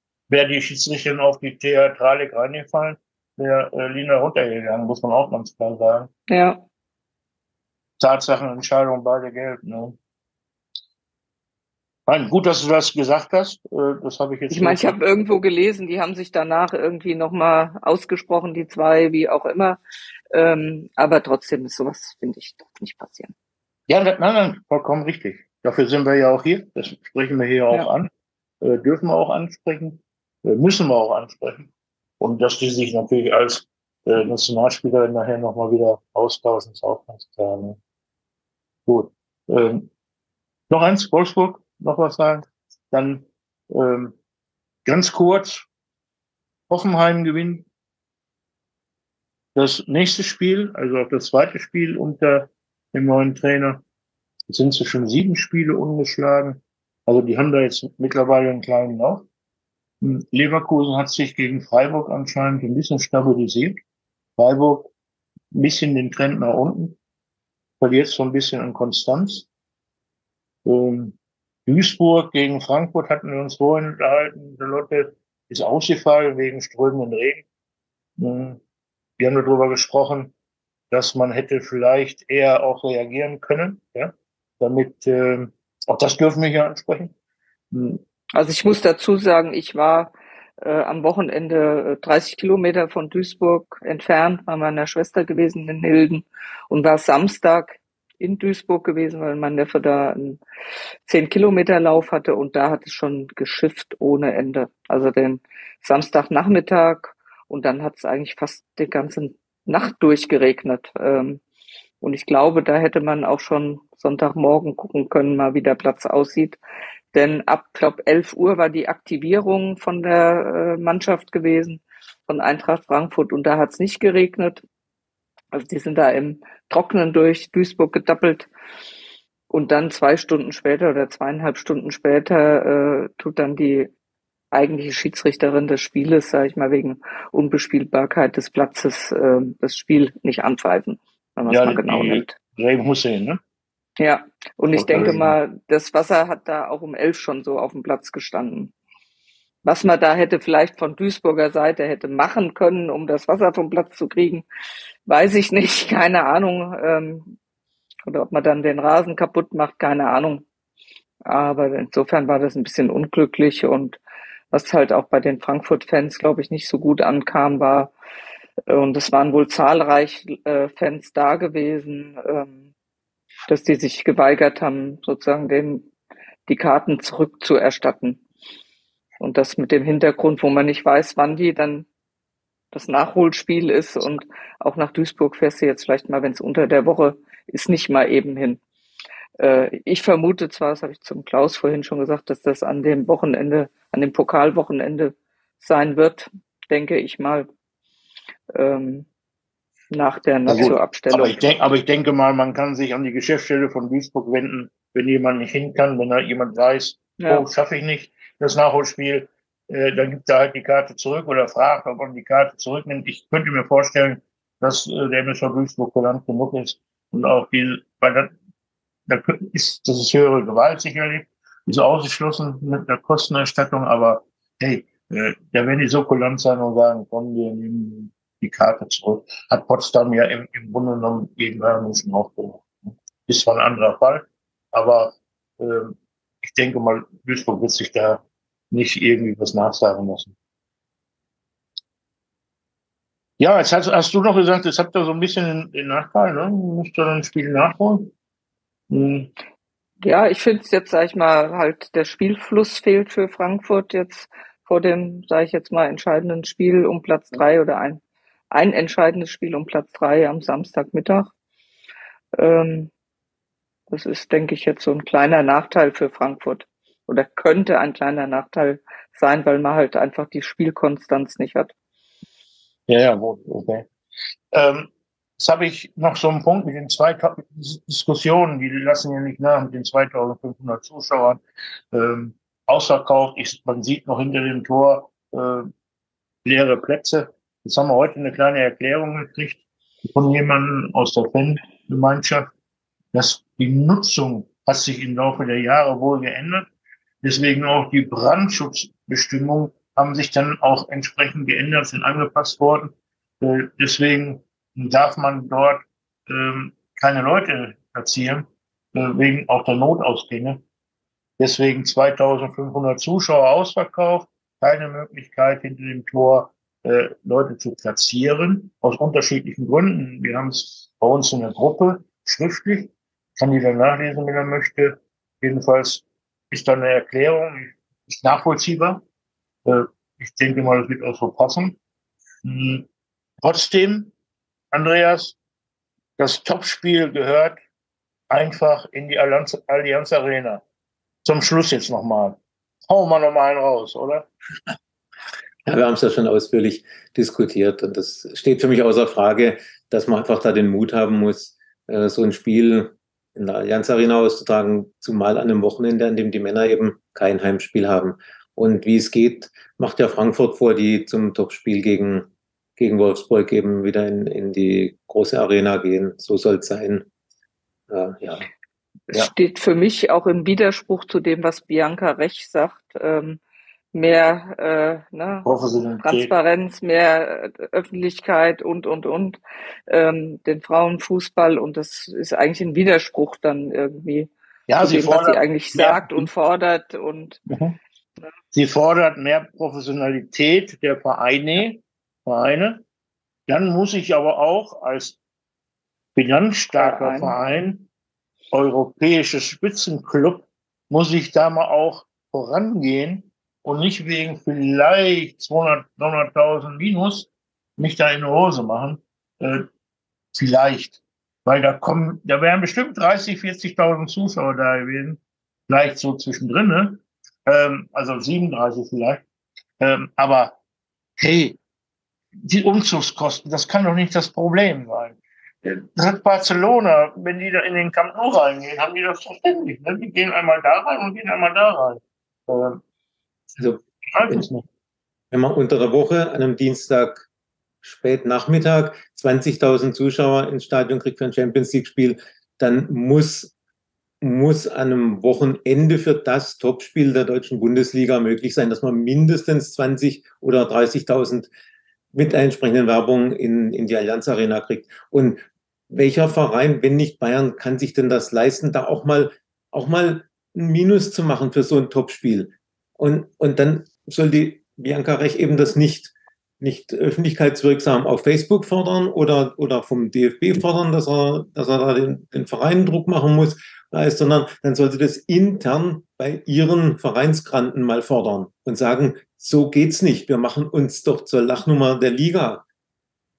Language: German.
Wäre die Schiedsrichterin auf die Theatralik reingefallen, wäre äh, Lina runtergegangen, muss man auch ganz klar sagen. Ja. Tatsachenentscheidung beide gelb. Ne? Nein, gut, dass du das gesagt hast. Äh, das habe ich jetzt. Ich meine, ich habe irgendwo gelesen, die haben sich danach irgendwie nochmal ausgesprochen, die zwei, wie auch immer. Ähm, aber trotzdem ist sowas, finde ich, darf nicht passieren. Ja, nein, nein, vollkommen richtig. Dafür sind wir ja auch hier. Das sprechen wir hier auch ja. an. Äh, dürfen wir auch ansprechen. Äh, müssen wir auch ansprechen. Und dass die sich natürlich als äh, Nationalspieler nachher nochmal wieder austauschen, ist auch ganz klar. Ne? Gut. Ähm, noch eins, Wolfsburg noch was sagen. Dann ähm, ganz kurz, Hoffenheim gewinnt das nächste Spiel, also auch das zweite Spiel unter dem neuen Trainer. Sind sie schon sieben Spiele ungeschlagen. Also die haben da jetzt mittlerweile einen kleinen Lauf. Hm, Leverkusen hat sich gegen Freiburg anscheinend ein bisschen stabilisiert. Freiburg ein bisschen den Trend nach unten, verliert so ein bisschen an Konstanz. Ähm, Duisburg gegen Frankfurt hatten wir uns vorhin unterhalten. Der Lotte ist ausgefallen wegen strömenden Regen. Hm. Wir haben darüber gesprochen, dass man hätte vielleicht eher auch reagieren können, ja, damit, äh, auch das dürfen wir hier ansprechen. Also ich muss dazu sagen, ich war äh, am Wochenende 30 äh, Kilometer von Duisburg entfernt bei meiner Schwester gewesen in Hilden und war Samstag in Duisburg gewesen, weil mein Neffe da einen 10 Kilometer Lauf hatte und da hat es schon geschifft ohne Ende. Also den Samstagnachmittag und dann hat es eigentlich fast die ganze Nacht durchgeregnet. Ähm, und ich glaube, da hätte man auch schon Sonntagmorgen gucken können, mal wie der Platz aussieht. Denn ab, glaub, 11 Uhr war die Aktivierung von der äh, Mannschaft gewesen, von Eintracht Frankfurt. Und da hat es nicht geregnet. Also die sind da im Trocknen durch Duisburg gedappelt. Und dann zwei Stunden später oder zweieinhalb Stunden später äh, tut dann die eigentliche Schiedsrichterin des Spieles, sage ich mal, wegen Unbespielbarkeit des Platzes äh, das Spiel nicht anpfeifen, wenn man es ja, mal genau nimmt. Rehm Hussein, ne? Ja, und ich denke mal, das Wasser hat da auch um elf schon so auf dem Platz gestanden. Was man da hätte vielleicht von Duisburger Seite hätte machen können, um das Wasser vom Platz zu kriegen, weiß ich nicht, keine Ahnung. Ähm, oder ob man dann den Rasen kaputt macht, keine Ahnung. Aber insofern war das ein bisschen unglücklich und was halt auch bei den Frankfurt-Fans, glaube ich, nicht so gut ankam, war, und es waren wohl zahlreich äh, Fans da gewesen, ähm, dass die sich geweigert haben, sozusagen den, die Karten zurückzuerstatten. Und das mit dem Hintergrund, wo man nicht weiß, wann die dann das Nachholspiel ist und auch nach Duisburg fährst du jetzt vielleicht mal, wenn es unter der Woche ist, nicht mal eben hin. Äh, ich vermute zwar, das habe ich zum Klaus vorhin schon gesagt, dass das an dem Wochenende, an dem Pokalwochenende sein wird, denke ich mal, ähm, nach der Nazio-Abstellung. Aber, ich denk, aber ich denke mal, man kann sich an die Geschäftsstelle von Duisburg wenden, wenn jemand nicht hin kann, wenn da jemand weiß, ja. oh, schaffe ich nicht das Nachholspiel, äh, dann gibt er halt die Karte zurück oder fragt, ob man die Karte zurücknimmt. Ich könnte mir vorstellen, dass äh, der MSV Duisburg kulant genug ist und auch die, weil da, da ist, das ist höhere Gewalt sicherlich, ist ausgeschlossen mit einer Kostenerstattung, aber hey, äh, da werden die so kulant sein und sagen, komm, wir nehmen die Karte zurück. Hat Potsdam ja im, im Grunde genommen gegen Bayern schon auch gemacht. Ist zwar ein anderer Fall, aber äh, ich denke mal, Duisburg wird sich da nicht irgendwie was nachsagen müssen. Ja, jetzt hast, hast, du noch gesagt, jetzt habt ihr so ein bisschen den, Nachteil, ne? Müsst ihr dann ein Spiel nachholen? Hm. Ja, ich finde es jetzt, sag ich mal, halt der Spielfluss fehlt für Frankfurt jetzt vor dem, sage ich jetzt mal, entscheidenden Spiel um Platz drei oder ein, ein entscheidendes Spiel um Platz drei am Samstagmittag. Ähm, Das ist, denke ich, jetzt so ein kleiner Nachteil für Frankfurt oder könnte ein kleiner Nachteil sein, weil man halt einfach die Spielkonstanz nicht hat. Ja, ja, okay. Ähm, jetzt habe ich noch so einen Punkt mit den zwei Diskussionen, die lassen ja nicht nach mit den 2500 Zuschauern. Ähm, ausverkauft, ich, man sieht noch hinter dem Tor äh, leere Plätze. Jetzt haben wir heute eine kleine Erklärung gekriegt von jemandem aus der Fangemeinschaft, dass die Nutzung hat sich im Laufe der Jahre wohl geändert. Deswegen auch die Brandschutzbestimmungen haben sich dann auch entsprechend geändert, sind angepasst worden. Äh, deswegen darf man dort ähm, keine Leute platzieren, äh, wegen auch der Notausgänge. Deswegen 2500 Zuschauer ausverkauft, keine Möglichkeit hinter dem Tor äh, Leute zu platzieren, aus unterschiedlichen Gründen. Wir haben es bei uns in der Gruppe schriftlich, kann jeder nachlesen, wenn er möchte. Jedenfalls ist da eine Erklärung, ist nachvollziehbar. Äh, ich denke mal, das wird auch so passen. Hm. Trotzdem, Andreas, das Topspiel gehört einfach in die Allianz, Allianz Arena. Zum Schluss jetzt nochmal. Hauen wir nochmal einen raus, oder? Ja, wir haben es ja schon ausführlich diskutiert und das steht für mich außer Frage, dass man einfach da den Mut haben muss, äh, so ein Spiel in der Allianz Arena auszutragen, zumal an einem Wochenende, an dem die Männer eben kein Heimspiel haben. Und wie es geht, macht ja Frankfurt vor, die zum Topspiel gegen, gegen Wolfsburg eben wieder in, in die große Arena gehen. So soll es sein. Äh, ja. Es ja. steht für mich auch im Widerspruch zu dem, was Bianca Rech sagt. Ähm, mehr äh, ne, Transparenz, mehr äh, Öffentlichkeit und, und, und, ähm, den Frauenfußball. Und das ist eigentlich ein Widerspruch dann irgendwie ja, zu dem, fordert, was sie eigentlich sagt und fordert. Und, mhm. Sie fordert mehr Professionalität der Vereine, Vereine. Dann muss ich aber auch als finanzstarker Verein, Verein europäisches Spitzenclub, muss ich da mal auch vorangehen und nicht wegen vielleicht 200, 300.000 Minus mich da in die Hose machen. Äh, vielleicht. Weil da kommen, da wären bestimmt 30, 40.000 Zuschauer da gewesen. Vielleicht so zwischendrin, ne? Ähm, also 37 vielleicht. Ähm, aber hey, die Umzugskosten, das kann doch nicht das Problem sein. Das hat Barcelona, wenn die da in den Camp Nou reingehen, haben die das verständlich. Ne? Die gehen einmal da rein und gehen einmal da rein. Ähm, also, wenn, wenn man unter der Woche an einem Dienstag spät Nachmittag 20.000 Zuschauer ins Stadion kriegt für ein Champions League Spiel, dann muss, muss an einem Wochenende für das Topspiel der deutschen Bundesliga möglich sein, dass man mindestens 20 oder 30.000 mit der entsprechenden Werbung in, in die Allianz Arena kriegt. Und welcher Verein, wenn nicht Bayern, kann sich denn das leisten, da auch mal, auch mal ein Minus zu machen für so ein Topspiel? Und, und dann soll die Bianca Rech eben das nicht, nicht öffentlichkeitswirksam auf Facebook fordern oder, oder vom DFB fordern, dass er, dass er da den, den Verein Druck machen muss, sondern dann sollte das intern bei ihren Vereinsgranten mal fordern und sagen, so geht's nicht. Wir machen uns doch zur Lachnummer der Liga,